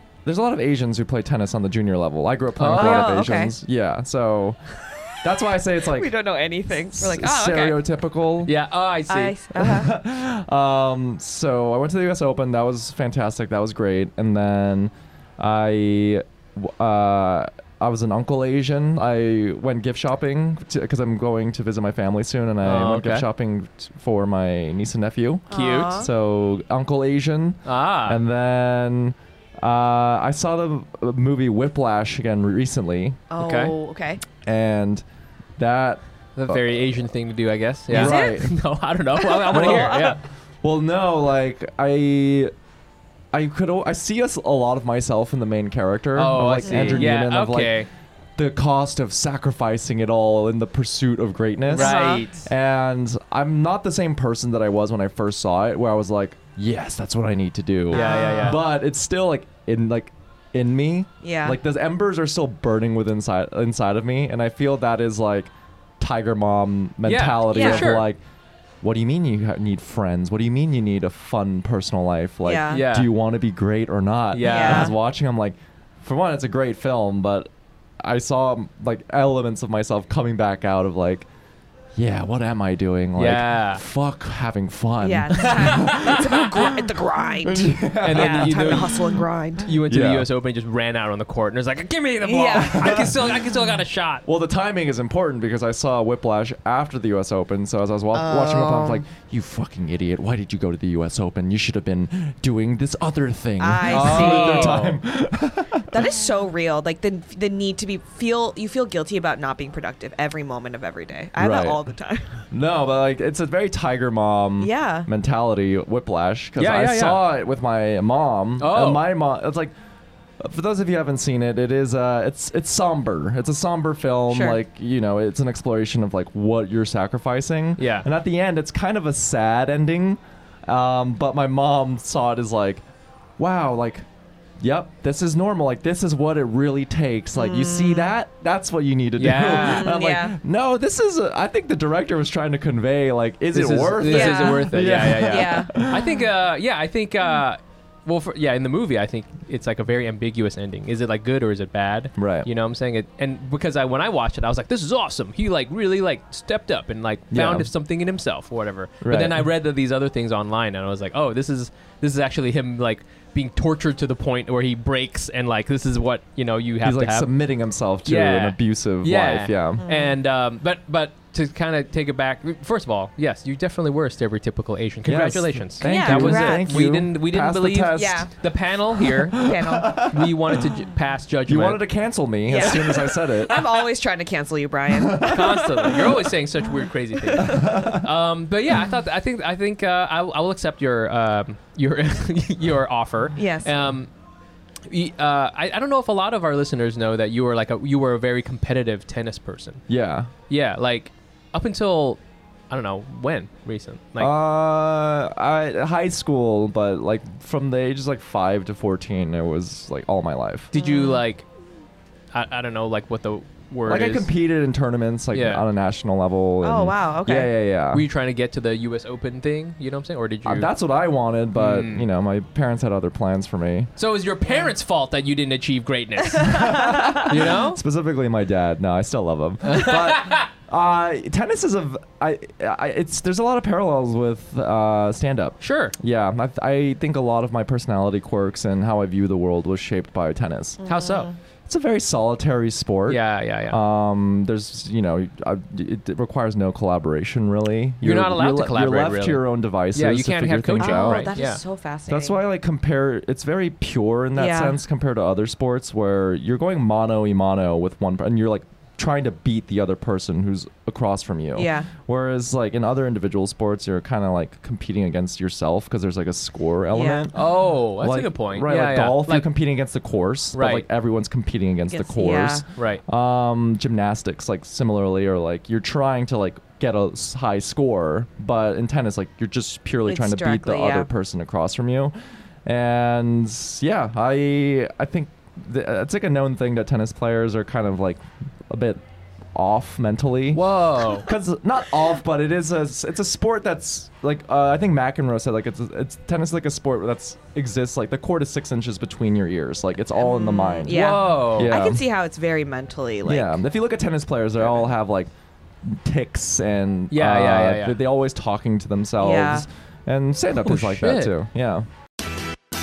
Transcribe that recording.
there's a lot of Asians who play tennis on the junior level. I grew up playing with a lot Oh, of okay. Asians. Yeah, so that's why I say it's like we don't know anything. We're like, s- oh, okay. stereotypical. Yeah. Oh, I see. I s- uh-huh. Um, so I went to the U.S. Open. That was fantastic. That was great. And then I, w- uh, I was an uncle Asian. I went gift shopping because I'm going to visit my family soon, and I Oh, went gift okay. shopping t- for my niece and nephew. Cute. Aw. So uncle Asian, ah. and then uh, I saw the uh, movie Whiplash again recently, Oh, Okay. okay. and that a very Asian thing to do, I guess. Yeah. Is right. no, I don't know. I, I want to hear. it, Yeah. Well, no, like I, I could al- I see us a lot of myself in the main character. Oh, of, I like see. Andrew yeah. Neiman of okay. like the cost of sacrificing it all in the pursuit of greatness. right. And I'm not the same person that I was when I first saw it, where I was like, yes, that's what I need to do. Yeah. Yeah. Yeah. But it's still like in like in me. Yeah. Like those embers are still burning within inside inside of me, and I feel that is like tiger mom mentality Yeah, of sure. like, what do you mean you ha- need friends? What do you mean you need a fun personal life? Like, Yeah. Yeah. do you want to be great or not? Yeah. And I was Yeah. watching. I'm like, for one, it's a great film, but I saw like elements of myself coming back out of like. Yeah, what am I doing? Like, Yeah. fuck having fun. yeah. It's, time- it's about gr- the grind. And then yeah, you time know- to hustle and grind. You went to Yeah. the U.S. Open, and just ran out on the court, and it was like, "Give me the ball. Yeah. I can still, I can still got a shot." Well, the timing is important because I saw Whiplash after the U.S. Open. So as I was wa- watching Whiplash, I was like, "You fucking idiot! Why did you go to the U.S. Open? You should have been doing this other thing." I Oh. see. That is so real. Like the the need to be feel you feel guilty about not being productive every moment of every day. I have Right. that all the time. no, but like it's a very tiger mom Yeah. mentality Whiplash because Yeah, I yeah, yeah. saw it with my mom. Oh. and my mom. It's like for those of you who haven't seen it, it is uh, it's it's somber. It's a somber film. Sure. Like you know, it's an exploration of like what you're sacrificing. Yeah. And at the end, it's kind of a sad ending. Um, but my mom saw it as like, wow, like. Yep, this is normal. Like this is what it really takes. Like you see that? That's what you need to Yeah. do. And I'm like, Mm. Yeah. no, this is. A, I think the director was trying to convey like, is This it is- worth this it? Yeah. is worth it. Yeah, yeah, Yeah. yeah. I think, uh, yeah, I think, uh, well, for, yeah, in the movie, I think it's like a very ambiguous ending. Is it like good or is it bad? Right. You know what I'm saying? It, and because I, when I watched it, I was like, this is awesome. He like really like stepped up and like found Yeah. something in himself or whatever. But Right. then I read that these other things online and I was like, oh, this is, this is actually him like being tortured to the point where he breaks and like, this is what, you know, you have He's to like have. submitting himself to Yeah. an abusive life. Mm-hmm. Yeah. And um, but but to kind of take it back, first of all, yes, you definitely were a stereotypical Asian. Congratulations. Thank Yeah, you. That was congrats. it. Thank We you. didn't we didn't Passed the believe test. Yeah. the panel here. Panel. we wanted to j- pass judgment. You wanted to cancel me Yeah. as soon as I said it. I'm always trying to cancel you, Brian. constantly. You're always saying such weird, crazy things. Um, but yeah, I thought I think I think uh, I, will- I will accept your um, your your offer. Yes. Um, y- uh, I, I don't know if a lot of our listeners know that you were like a you were a very competitive tennis person. Yeah. Yeah, like up until I don't know when recent. Like uh, I, high school, but like from the ages like five to fourteen, it was like all my life. did you like I, I don't know like what the word uh, Like I is. competed in tournaments like Yeah. on a national level. Oh, and- wow, okay. Yeah, yeah, yeah. Were you trying to get to the U.S. Open thing? You know what I'm saying, or did you? Uh, that's what I wanted, but Mm. you know, my parents had other plans for me. so it was your parents' fault that you didn't achieve greatness. you know? Specifically, my dad. No, I still love him. but uh, tennis is a. v- I, I- It's there's a lot of parallels with uh, stand up. Sure. Yeah, I, I think a lot of my personality quirks and how I view the world was shaped by tennis. How so? It's a very solitary sport. Yeah, yeah, yeah. Um, there's, you know, uh, it, it requires no collaboration really. You're not allowed to le- collaborate, You're left really. to your own devices. Yeah, you to can't figure have things coaching, out. Oh, that right. is Yeah. so fascinating. That's why I like compare. It's very pure in that Yeah. sense compared to other sports where you're going mono e mono with one, per- and you're like trying to beat the other person who's across from you. Yeah. Whereas like in other individual sports, you're kind of like competing against yourself because there's like a score element. oh, that's like, a good point. Right, yeah, like yeah. golf, you're Like- competing against the course, Right. but like everyone's competing against the Against- course. yeah. right. Um, gymnastics, like similarly, or like you're trying to like get a s- high score, but in tennis, like you're just purely It's trying to beat the directly, yeah. other person across from you. And yeah, I I think th- it's like a known thing that tennis players are kind of like a bit off mentally. Whoa. Because not off, but it is a it's a sport that's like uh, I think McEnroe said like it's it's tennis is like a sport that's exists like the court is six inches between your ears like it's all in the Mm, mind. Yeah. Whoa. Yeah. I can see how it's very mentally like. yeah. If you look at tennis players, they all have like ticks and Yeah, uh, yeah, yeah, yeah. they- They always talking to themselves. Yeah. And stand up Oh, is like that shit. too. Yeah.